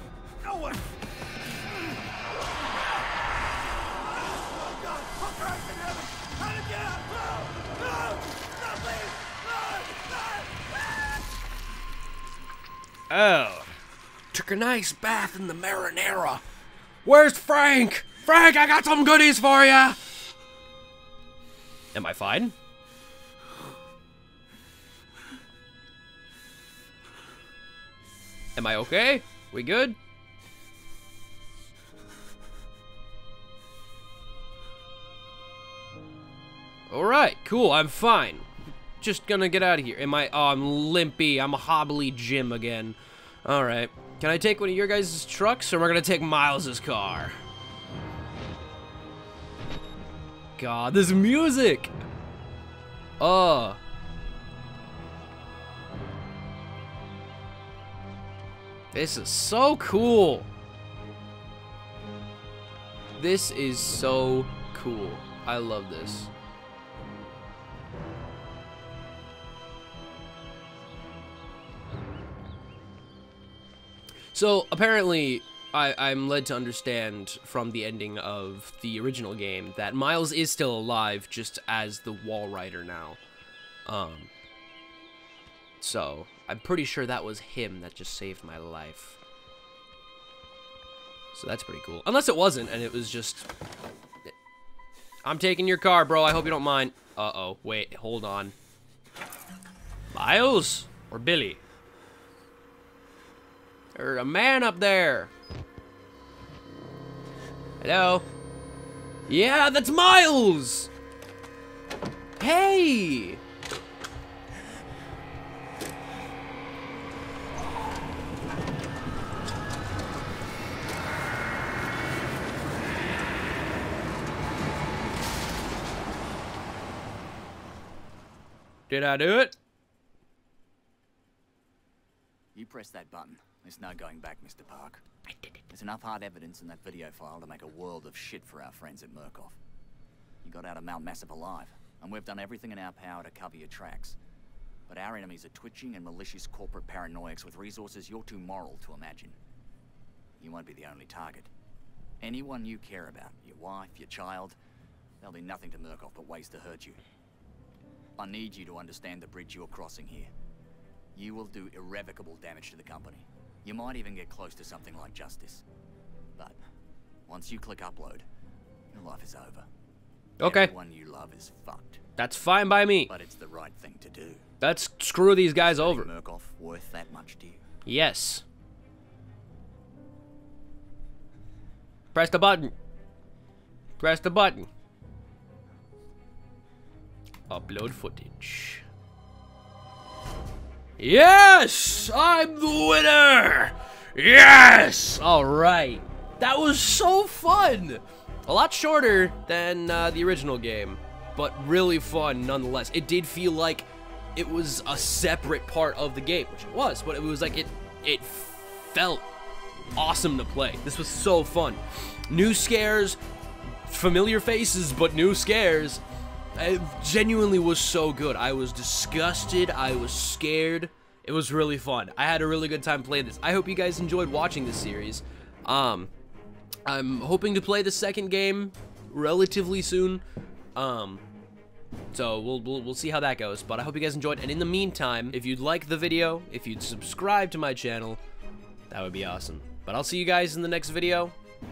No one. Oh God! Oh Christ in heaven! How to get out? Oh. Took a nice bath in the marinara. Where's Frank? Frank, I got some goodies for you. Am I fine? Am I okay? We good? Alright, cool, I'm fine. Just gonna get out of here. Am I- oh, I'm limpy. I'm a hobbly Jim again. Alright. Can I take one of your guys' trucks, or am I gonna take Miles's car? God, this music! Oh. This is so cool. This is so cool. I love this. So apparently, I, I'm led to understand from the ending of the original game that Miles is still alive, just as the Walrider now. Um. So I'm pretty sure that was him that just saved my life. So that's pretty cool. Unless it wasn't, and it was just. I'm taking your car, bro. I hope you don't mind. Uh oh. Wait. Hold on. Miles or Billy? There's a man up there. Hello? Yeah, that's Miles! Hey! Did I do it? You press that button. There's no going back, Mr. Park. I did it. There's enough hard evidence in that video file to make a world of shit for our friends at Murkoff. You got out of Mount Massive alive, and we've done everything in our power to cover your tracks. But our enemies are twitching and malicious corporate paranoics with resources you're too moral to imagine. You won't be the only target. Anyone you care about, your wife, your child, they'll be nothing to Murkoff but ways to hurt you. I need you to understand the bridge you're crossing here. You will do irrevocable damage to the company. You might even get close to something like justice. But once you click upload, your life is over. Okay. Everyone you love is fucked. That's fine by me. But it's the right thing to do. Let's screw these guys over. Murkoff worth that much to you? Yes. Press the button. Press the button. Upload footage. Yes! I'm the winner! Yes! Alright. That was so fun! A lot shorter than uh, the original game, but really fun nonetheless. It did feel like it was a separate part of the game, which it was, but it was like it it felt awesome to play. This was so fun. New scares, familiar faces, but new scares. It genuinely was so good. I was disgusted. I was scared. It was really fun. I had a really good time playing this. I hope you guys enjoyed watching this series. Um, I'm hoping to play the second game relatively soon. Um, so we'll, we'll, we'll see how that goes. But I hope you guys enjoyed. And in the meantime, if you'd like the video, if you'd subscribe to my channel, that would be awesome. But I'll see you guys in the next video.